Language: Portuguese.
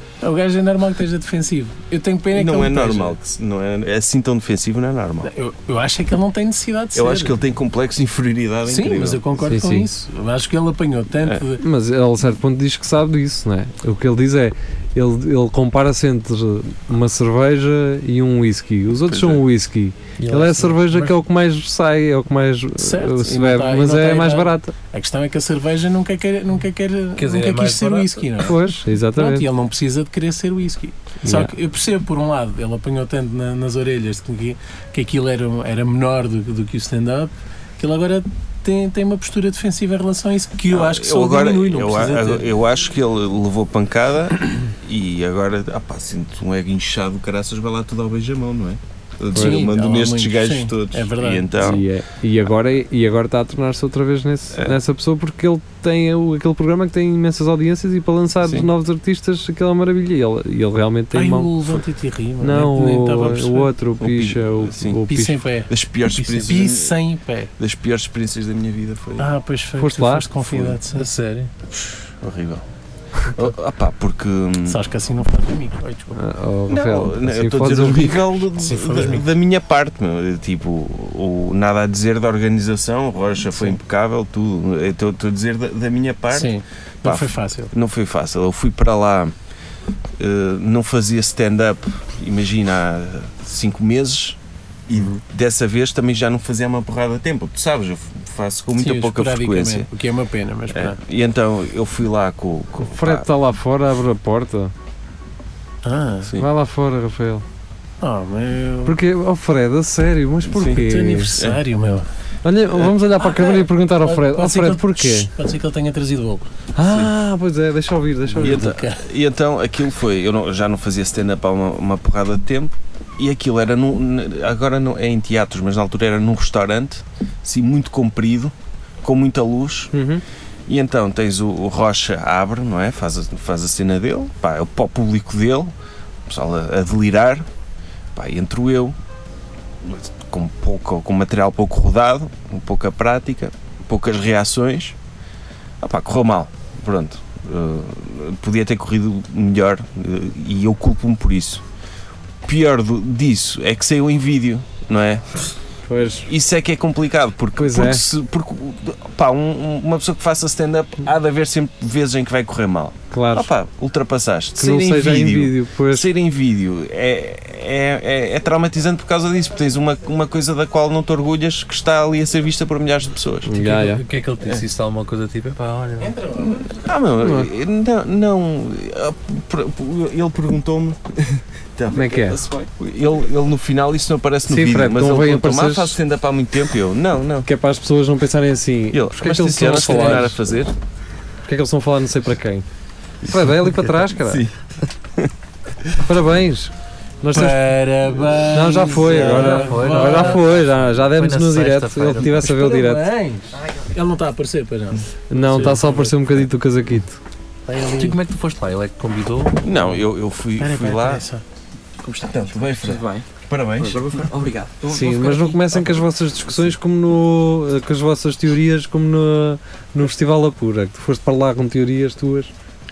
O gajo é normal que esteja defensivo. Eu tenho pena que Não ele é esteja. normal, que se- não é, é assim tão defensivo, não é normal. Eu, eu acho é que ele não tem necessidade de ser. Eu acho que ele tem complexo de inferioridade Sim, incrível. mas eu concordo é- Sim, com sim. isso. Eu acho que ele apanhou tanto É. de. Mas ele, a certo ponto, diz que sabe disso, não é? O que ele diz é: ele, ele compara-se entre uma cerveja e um whisky. Os outros Pois são é. whisky. E Ele é a cerveja mas- que é o que mais sai, é o que mais uh, Certo, se e não bebe, tá- e mas não tá é aí mais nada. barata. A questão é que a cerveja nunca quer, nunca quer, Quer dizer, nunca é mais quis ser barata. whisky, não é? Pois, Pronto, e exatamente. ele não precisa de querer ser whisky. Só Yeah. que eu percebo, por um lado, ele apanhou tanto na- nas orelhas que, que aquilo era, era menor do, do que o stand-up, que ele agora tem, tem uma postura defensiva em relação a isso, que eu Ah, acho que só diminui, não eu, precisa a- ter. eu acho que ele levou pancada e agora, ah pá, sinto um ego inchado, caraças, vai lá tudo ao beijamão, não é? Sim, Mando há nestes muitos, gajos sim, todos. é verdade. E então, E, é- e agora, e agora está a tornar-se outra vez nesse- É. nessa pessoa porque ele tem o- aquele programa que tem imensas audiências e para lançar Sim. novos artistas aquela maravilha. E ele, e ele realmente tem Ai, mão. o levanta-te e rima. Não, nem, nem o, estava a o perceber. outro, o Pi- Picha, o, sim. o Piso Picha. em pé. das piores experiências, Piso em pé. da- das piores experiências da minha vida foi Ah, pois foi. Foste tu lá? Foste convidado. sim. A sério. horrível. Oh, ah pá, porque. hum, Sabes que assim não faz comigo. Ai, desculpa. Ah, oh, Não, Rafael, não, assim eu estou a fodes dizer um o nível do- Sim, um foi da, horrível. da minha parte, meu. tipo, o, nada a dizer da organização, o Rocha foi Sim. impecável, tudo. Eu Estou estou a dizer da, da minha parte, Sim, Pá, não foi fácil. não foi fácil. Eu fui para lá, eh, não fazia stand-up, imagina, há 5 meses. E dessa vez também já não fazia uma porrada de tempo. Tu sabes, eu faço com muita Sim, pouca esporadicamente, frequência. O que é uma pena, mas É, pronto. e então eu fui lá com, com O Fred pá, está lá fora, abre a porta. Ah, sim. Vai lá fora, Rafael. oh, meu. Porque, oh Fred, a sério, mas porquê? Teu aniversário, meu. Olha, vamos olhar para a Ah, câmera e é. perguntar ao Fred. Ó Pode ser que Fred, ele- porquê? Shhh, Pode ser que ele tenha trazido bolo. Ah, pois é, deixa ouvir, deixa E ouvir. então, e então aquilo foi, eu não- já não fazia stand-up há uma, uma porrada de tempo e aquilo era num, n- agora não é em teatros, mas na altura era num restaurante, assim muito comprido, com muita luz, Uhum. e então tens o, o Rocha abre, não é? Faz a, faz a cena dele, pá, é o pó público dele, o pessoal a, a delirar, pá, e entro eu, com, pouco, com material pouco rodado, com pouca prática, poucas reações, ah, pá, correu mal, pronto. Eh, podia ter corrido melhor eh, e eu culpo-me por isso. Pior do- disso é que saiu em vídeo, não é? Pois. Isso é que é complicado, porque, Pois porque é. se- porque, pá, um- um- uma pessoa que faça stand-up há de haver sempre vezes em que vai correr mal. Claro. Ah pá, ultrapassaste. que não Sair em seja em vídeo, vídeo, pois. sair em vídeo é, é, é, é traumatizante por causa disso, porque tens uma, uma coisa da qual não te orgulhas que está ali a ser vista por milhares de pessoas. Já, já. O que é que ele disse? Isso alguma coisa tipo, epá, olha. Ah, meu, é? não, não. ah, per- Ele perguntou-me. Então, Como é que é? Ele, ele no final, isso não aparece no Sim, vídeo, Fred, mas convém ele perguntou-me, ah, apareceres- faço stand-up há muito tempo e eu, não, não. Que é para as pessoas não pensarem assim. E Ele, Porquê é mas que eles este estão ano a estão a falar? fazer? Porquê é que eles estão a falar não sei para quem? Fred, vai ali para trás, cara. Sim. Parabéns. Nós temos- Parabéns. Não, já foi, agora agora já foi, agora já, foi, já, já demos Foi na no direto. sexta-feira. Ele estivesse a ver o direto. Ele não está a aparecer, pois não. Tá Não, Sim. está só a aparecer um bocadinho do casaquito. Tipo, Tu como é que tu foste lá? Ele é que convidou? Não, eu, eu fui, Espera, fui espera, lá. espera É só. Como está? Então, tudo bem, Fred? Tudo bem? Parabéns. Agora vou ficar- Obrigado. Eu vou- Sim, vou mas ficar não aqui. comecem com as vossas discussões como no. com as vossas teorias como no, no Festival Apura, que tu foste para lá com teorias tuas.